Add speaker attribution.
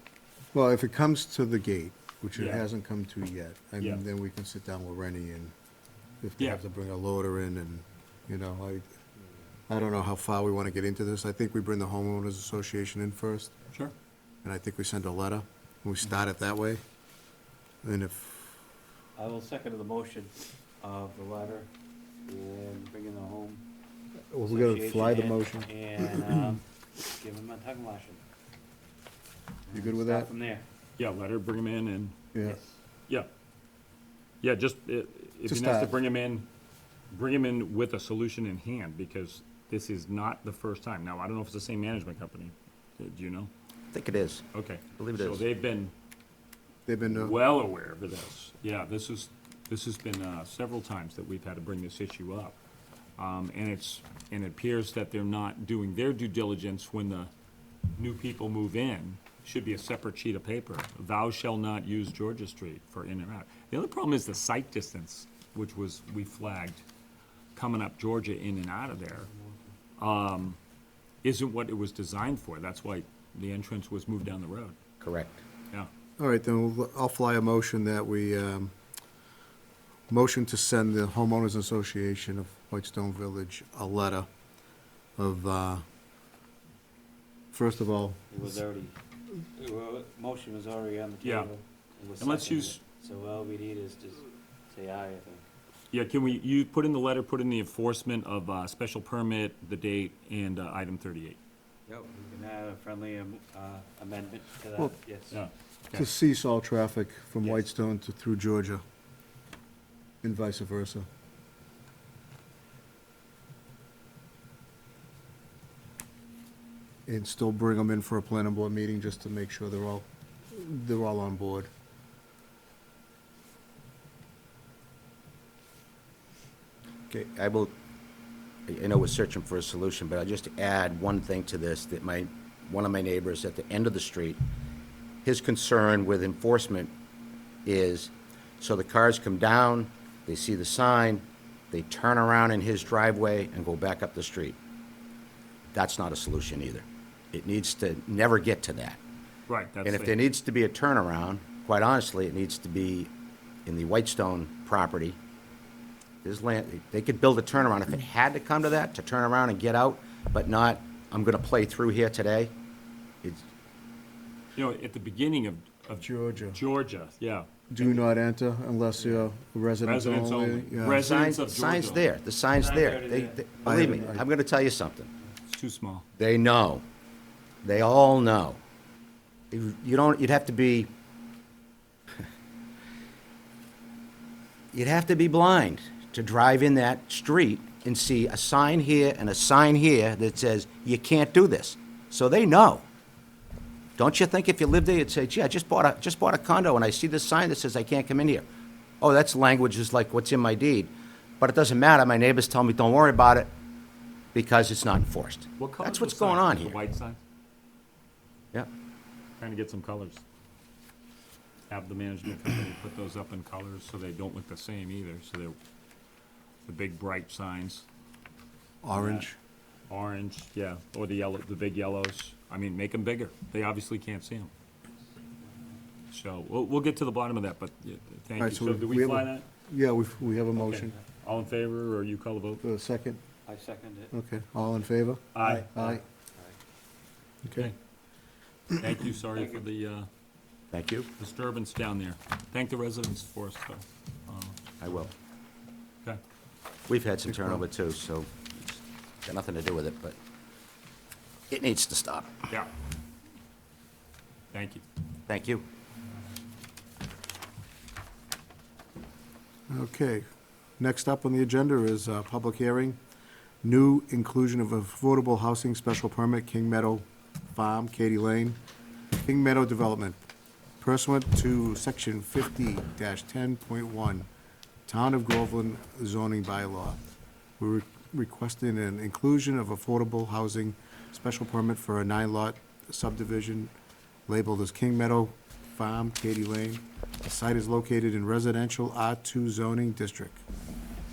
Speaker 1: Well, if it comes to the gate, which it
Speaker 2: Yeah.
Speaker 1: hasn't come to yet, I
Speaker 2: Yeah.
Speaker 1: mean, then we can sit down with Rennie and if they
Speaker 2: Yeah.
Speaker 1: have to bring a loader in and, you know, I, I don't know how far we want to get into this. I think we bring the homeowners association in first,
Speaker 2: Sure.
Speaker 1: and I think we send a letter, and we start it that way. And if,
Speaker 3: I will second the motion of the letter and bringing the home.
Speaker 1: well, we're gonna fly the
Speaker 3: association in
Speaker 1: motion.
Speaker 3: And, um, give him a tongue lashing.
Speaker 1: You good with
Speaker 3: Start
Speaker 1: that?
Speaker 3: From there.
Speaker 2: Yeah, let her bring him in and,
Speaker 1: Yeah,
Speaker 3: Yes.
Speaker 2: yeah. Yeah, just, i- if
Speaker 1: Just
Speaker 2: he has to
Speaker 1: that.
Speaker 2: bring him in, bring him in with a solution in hand, because this is not the first time. Now, I don't know if it's the same management company, do you know?
Speaker 4: I think it is.
Speaker 2: Okay.
Speaker 4: Believe it
Speaker 2: So
Speaker 4: is.
Speaker 2: they've been
Speaker 1: they've been, uh,
Speaker 2: well aware of this. Yeah, this is, this has been uh, several times that we've had to bring this issue up. Um, And it's, and it appears that they're not doing their due diligence when the new people move in. Should be a separate sheet of paper. Thou shall not use Georgia Street for in or out. The other problem is the site distance, which was, we flagged, coming up Georgia in and out of there um, isn't what it was designed for. That's why the entrance was moved down the road.
Speaker 4: Correct.
Speaker 2: Yeah.
Speaker 1: all right, then we'll- I'll fly a motion that we, um, motion to send the homeowners association of Whitestone Village a letter of, uh, first of all,
Speaker 3: It was already, it wa- motion was already on the
Speaker 2: Yeah.
Speaker 3: table. It was
Speaker 2: And let's
Speaker 3: seconded.
Speaker 2: use-
Speaker 3: So all we need is just say aye, I think.
Speaker 2: Yeah, can we, you put in the letter, put in the enforcement of uh, special permit, the date, and uh, item 38.
Speaker 3: Yep. We can add a friendly am- uh, amendment to that,
Speaker 1: Well-
Speaker 3: yes.
Speaker 2: Yeah.
Speaker 1: to cease all traffic from
Speaker 3: Yes.
Speaker 1: Whitestone to, through Georgia, and vice versa. And still bring them in for a planning board meeting, just to make sure they're all, they're all on board.
Speaker 4: Okay, I will, I- I know we're searching for a solution, but I'll just add one thing to this, that my, one of my neighbors at the end of the street, his concern with enforcement is, so the cars come down, they see the sign, they turn around in his driveway and go back up the street. That's not a solution either. It needs to never get to that.
Speaker 2: Right, that's
Speaker 4: And if there
Speaker 2: the,
Speaker 4: needs to be a turnaround, quite honestly, it needs to be in the Whitestone property. There's land, they could build a turnaround if it had to come to that, to turn around and get out, but not, I'm gonna play through here today. It's,
Speaker 2: you know, at the beginning of, of
Speaker 1: Georgia.
Speaker 2: Georgia, yeah.
Speaker 1: Do not enter unless you're residents
Speaker 2: Residents
Speaker 1: only.
Speaker 2: only.
Speaker 1: yeah.
Speaker 2: Res-
Speaker 4: sign,
Speaker 2: Residents of
Speaker 4: sign's
Speaker 2: Georgia.
Speaker 4: there, the sign's
Speaker 3: Sign's
Speaker 4: there.
Speaker 3: already
Speaker 4: They,
Speaker 3: there.
Speaker 4: they- believe me, I'm gonna tell you something.
Speaker 2: It's too small.
Speaker 4: They know. They all know. You you don't, you'd have to be, you'd have to be blind to drive in that street and see a sign here and a sign here that says, you can't do this. So they know. Don't you think if you lived there, you'd say, gee, I just bought a, just bought a condo and I see this sign that says I can't come in here? Oh, that's language is like what's in my deed. But it doesn't matter. My neighbors tell me, don't worry about it because it's not enforced.
Speaker 2: What color's
Speaker 4: That's
Speaker 2: the
Speaker 4: what's going
Speaker 2: sign?
Speaker 4: on
Speaker 2: The
Speaker 4: here.
Speaker 2: White sign,
Speaker 4: Yeah.
Speaker 2: trying to get some colors. Have the management company put those up in colors so they don't look the same either, so they're the big bright signs.
Speaker 1: Orange.
Speaker 2: orange, yeah, or the yellow, the big yellows. I mean, make them bigger. They obviously can't see them. So we'll, we'll get to the bottom of that, but yeah, thank you.
Speaker 1: Alright, so
Speaker 2: So
Speaker 1: we-
Speaker 2: do
Speaker 1: we
Speaker 2: we
Speaker 1: have
Speaker 2: fly
Speaker 1: a-
Speaker 2: that?
Speaker 1: Yeah, we, we have a motion.
Speaker 2: Okay. All in favor, or you call the vote?
Speaker 1: The second,
Speaker 3: I second it.
Speaker 1: okay, all in favor?
Speaker 2: Aye.
Speaker 1: Aye.
Speaker 2: Okay. Thank you, sorry
Speaker 3: Thank
Speaker 2: for
Speaker 3: you.
Speaker 2: the uh,
Speaker 4: Thank you.
Speaker 2: disturbance down there. Thank the residents for us, though.
Speaker 4: I will.
Speaker 2: Okay,
Speaker 4: We've had some turnover too, so it's got nothing to do with it, but it needs to stop.
Speaker 2: yeah. Thank you.
Speaker 4: Thank you.
Speaker 1: Okay. Next up on the agenda is a public hearing, new inclusion of affordable housing special permit, King Meadow Farm, Katy Lane, King Meadow Development, pursuant to section fifty ten point one, Town of Groveland zoning bylaw. We're re- requesting an inclusion of affordable housing special permit for a nine-lot subdivision labeled as King Meadow Farm, Katy Lane. The site is located in residential R2 zoning district.